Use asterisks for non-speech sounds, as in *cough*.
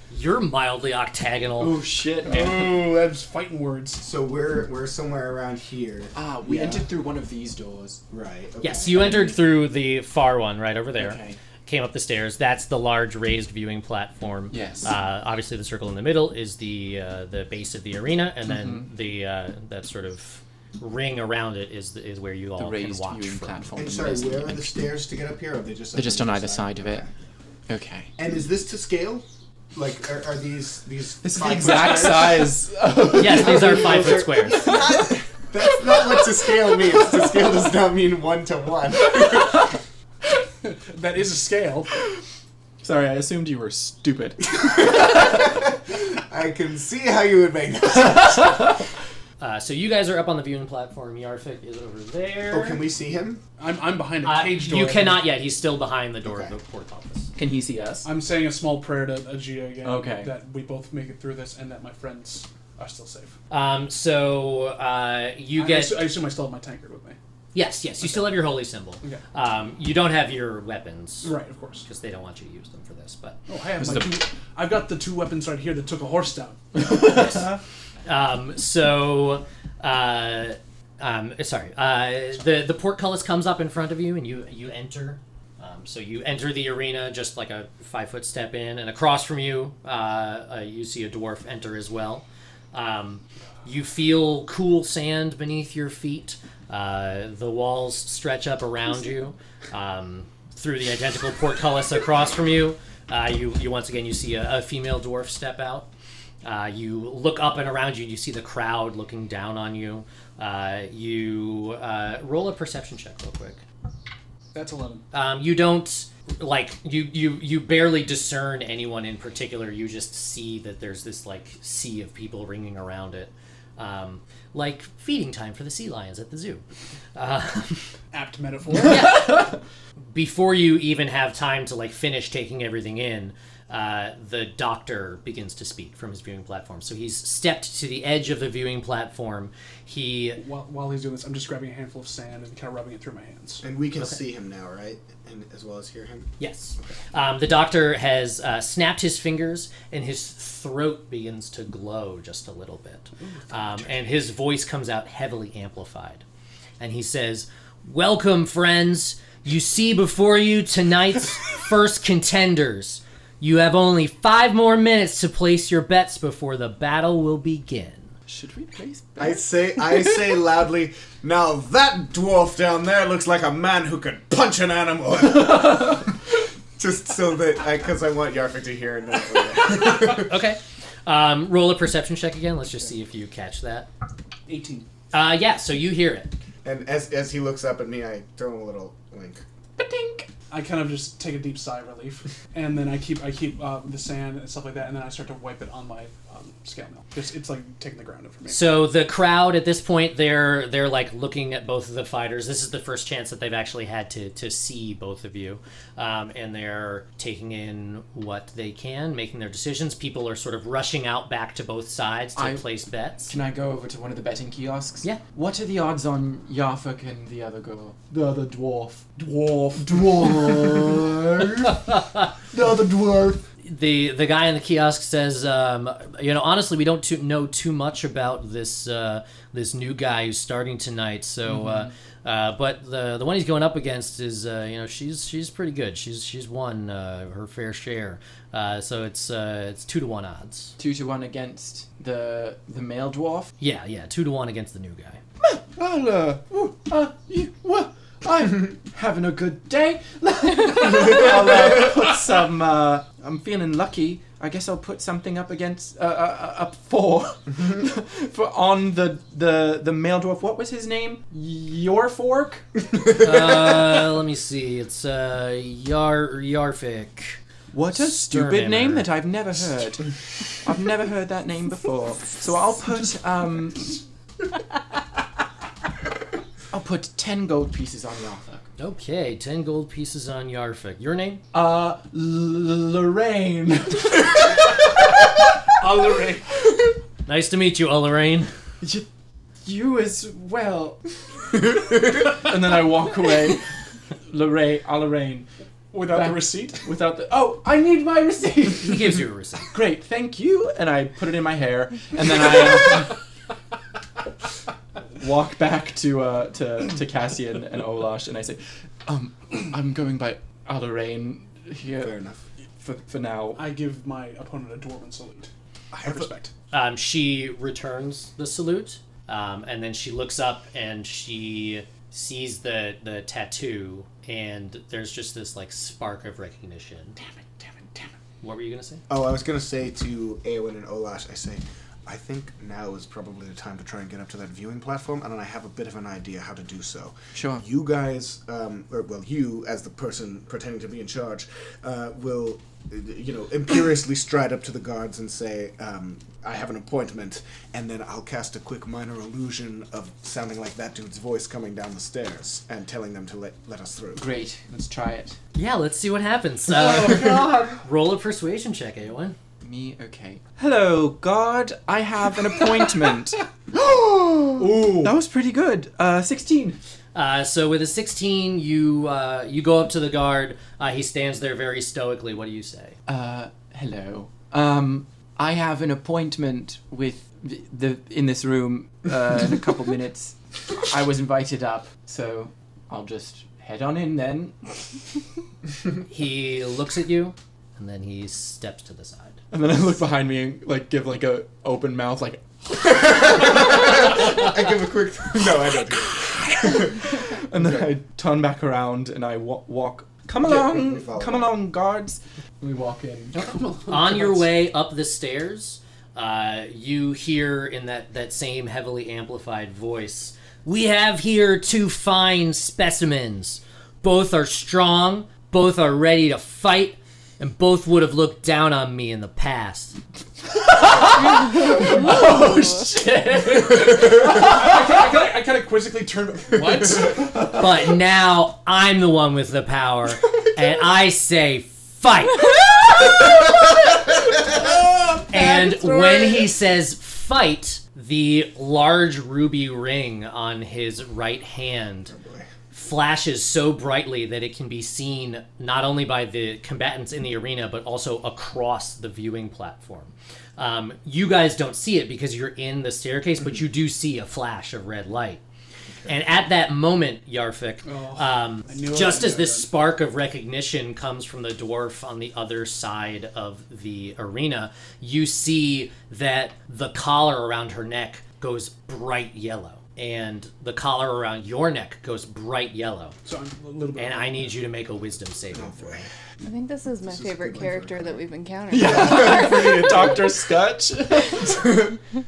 You're mildly octagonal. Oh shit, man. Oh, that's fighting words. So we're we're somewhere around here. Ah, we Yeah. entered through one of these doors. Right. Okay. Yes, you entered through the far one right over there. Okay. Came up the stairs. That's the large raised viewing platform. Yes. Uh, obviously, the circle in the middle is the uh, the base of the arena, and then Mm-hmm. the uh, that sort of ring around it is is where you all The can raised watch viewing from. platform. And the sorry, where are the stairs to get up here? Or are they just? They're just on either side of it. Okay. Okay. And is this to scale? Like, are, are these these? This is the five exact foot size. *laughs* Yes, these are five foot squares. squares? That's not what to scale means. To scale does not mean one to one. *laughs* That is a scale. Sorry, I assumed you were stupid. *laughs* I can see how you would make that. Uh, so you guys are up on the viewing platform. Yarfik is over there. Oh, can we see him? I'm, I'm behind a Uh, cage door. you cannot yet. He's still behind the door Okay. of the port office. Can he see us? I'm saying a small prayer to Agia again. Okay. That we both make it through this and that my friends are still safe. Um, so uh, you I, get assu- I assume I still have my tankard with me. yes, yes. You still have your holy symbol. Okay. Um, you don't have your weapons, Right, of course. Because they don't want you to use them for this. But Oh, I have my is the- two, I've got the two weapons right here that took a horse down. *laughs* um, so uh, um, sorry. Uh, the the portcullis comes up in front of you, and you you enter. Um, so you enter the arena just like a five foot step in, and across from you, uh, uh, you see a dwarf enter as well. Um, you feel cool sand beneath your feet. Uh, the walls stretch up around you. Um, through the identical portcullis across from you, uh, you, you once again you see a, a female dwarf step out. Uh, you look up and around you, and you see the crowd looking down on you. Uh, you uh, roll a perception check real quick. That's 11. Um, you don't like you you you barely discern anyone in particular. You just see that there's this like sea of people ringing around it, um, like feeding time for the sea lions at the zoo. Uh, *laughs* Apt metaphor. *laughs* before you even have time to like finish taking everything in, uh, the doctor begins to speak from his viewing platform. So he's stepped to the edge of the viewing platform. He while, while he's doing this, I'm just grabbing a handful of sand and kind of rubbing it through my hands. And we can Okay. see him now, right? And as well as hear him. Yes. Um, the doctor has uh, snapped his fingers, and his throat begins to glow just a little bit. Um, and his voice comes out heavily amplified. And he says, Welcome, friends. You see before you tonight's *laughs* first contenders. You have only five more minutes to place your bets before the battle will begin. Should we place? Bets? I say, I say *laughs* loudly. Now that dwarf down there looks like a man who could punch an animal. *laughs* Just so that, because I, want Yarfik to hear and know. *laughs* Okay. Um, roll a perception check again. Let's just see if you catch that. 18. Uh, yeah, so you hear it. And as as he looks up at me, I throw him a little wink. I kind of just take a deep sigh of relief, *laughs* and then I keep I keep uh, the sand and stuff like that, and then I start to wipe it on my um, scale mail. Just it's like taking the ground up for me. So the crowd at this point, they're they're like looking at both of the fighters. This is the first chance that they've actually had to to see both of you, um, and they're taking in what they can, making their decisions. People are sort of rushing out back to both sides to I- place bets. Can I go over to one of the betting kiosks? Yeah. What are the odds on Yarfik and the other girl? The other dwarf. Dwarf. Dwarf. *laughs* *laughs* the other dwarf. The the guy in the kiosk says, um, you know, honestly, we don't too, know too much about this uh, this new guy who's starting tonight. So, uh, uh, but the the one he's going up against is, uh, you know, she's she's pretty good. She's she's won uh, her fair share. Uh, so it's uh, it's two to one odds. Two to one against the the male dwarf. Yeah, yeah, two to one against the new guy. I'll, uh, ooh, uh, you, well, I'm *laughs* having a good day. *laughs* I'll uh, put *laughs* some. Uh, I'm feeling lucky. I guess I'll put something up against uh, uh, up for for on the the the male dwarf. What was his name? Your fork. uh, let me see. It's uh, Yar Yarfik. What a stupid name that I've never heard. I've never heard that name before. So I'll put um. I'll put ten gold pieces on Yarfik. Okay, ten gold pieces on Yarfik. Your name? Uh, L- Lorraine. *laughs* Lorraine. Nice to meet you, Lorraine. You, you as well. *laughs* and then I walk away. Lorraine, Lorraine. Without Back- the receipt. Without the. Oh, I need my receipt! He gives you a receipt. Great, thank you. And I put it in my hair. And then I. *laughs* walk back to uh, to to Cassian and Olash, and I say, um, *clears throat* I'm going by Alarain here. Fair enough. For, for now. I give my opponent a dwarven salute. I have respect. Um, she returns the salute, um, and then she looks up and she sees the the tattoo, and there's just this like spark of recognition. Damn it! Damn it! Damn it! What were you gonna say? Oh, I was gonna say to Eowyn and Olash, I say, I think now is probably the time to try and get up to that viewing platform, and I have a bit of an idea how to do so. Sure. You guys, um, or well, you as the person pretending to be in charge, uh, will, uh, you know, imperiously stride up to the guards and say, um, "I have an appointment," and then I'll cast a quick minor illusion of sounding like that dude's voice coming down the stairs and telling them to let let us through. Great, let's try it. Yeah, let's see what happens. Uh, Oh, God. *laughs* roll a persuasion check, Eowyn. Me, okay. Hello, God. I have an appointment. *laughs* *gasps* Ooh. That was pretty good. Uh, 16. Uh, so with a 16, you uh, you go up to the guard. Uh, he stands there very stoically. What do you say? Uh, hello. Um, I have an appointment with the, the in this room uh, in a couple *laughs* minutes. I was invited up, so I'll just head on in then. *laughs* He looks at you, and then he steps to the side. And then I look behind me and like give like a open mouth like *laughs* I give a quick. No, I don't. and then I turn back around and I wa- walk. Come along, follow. come along, guards. And we walk in. *laughs* On your way up the stairs, uh, you hear in that, that same heavily amplified voice We have here two fine specimens. Both are strong, both are ready to fight, and both would have looked down on me in the past. *laughs* Oh, oh shit! I kind of I kind of quizzically turned. What? But now I'm the one with the power, *laughs* and I say fight. *laughs* and when he says fight, the large ruby ring on his right hand oh, flashes so brightly that it can be seen not only by the combatants in the arena but also across the viewing platform. Um, you guys don't see it because you're in the staircase, but you do see a flash of red light. And at that moment, Yarfik, um, knew it, just as this spark of recognition comes from the dwarf on the other side of the arena, you see that the collar around her neck goes bright yellow, and the collar around your neck goes bright yellow. So I'm a little bit. And I need you to make a wisdom saving throw. I think this is my favorite character that we've encountered. *laughs* *laughs* Doctor Scutch.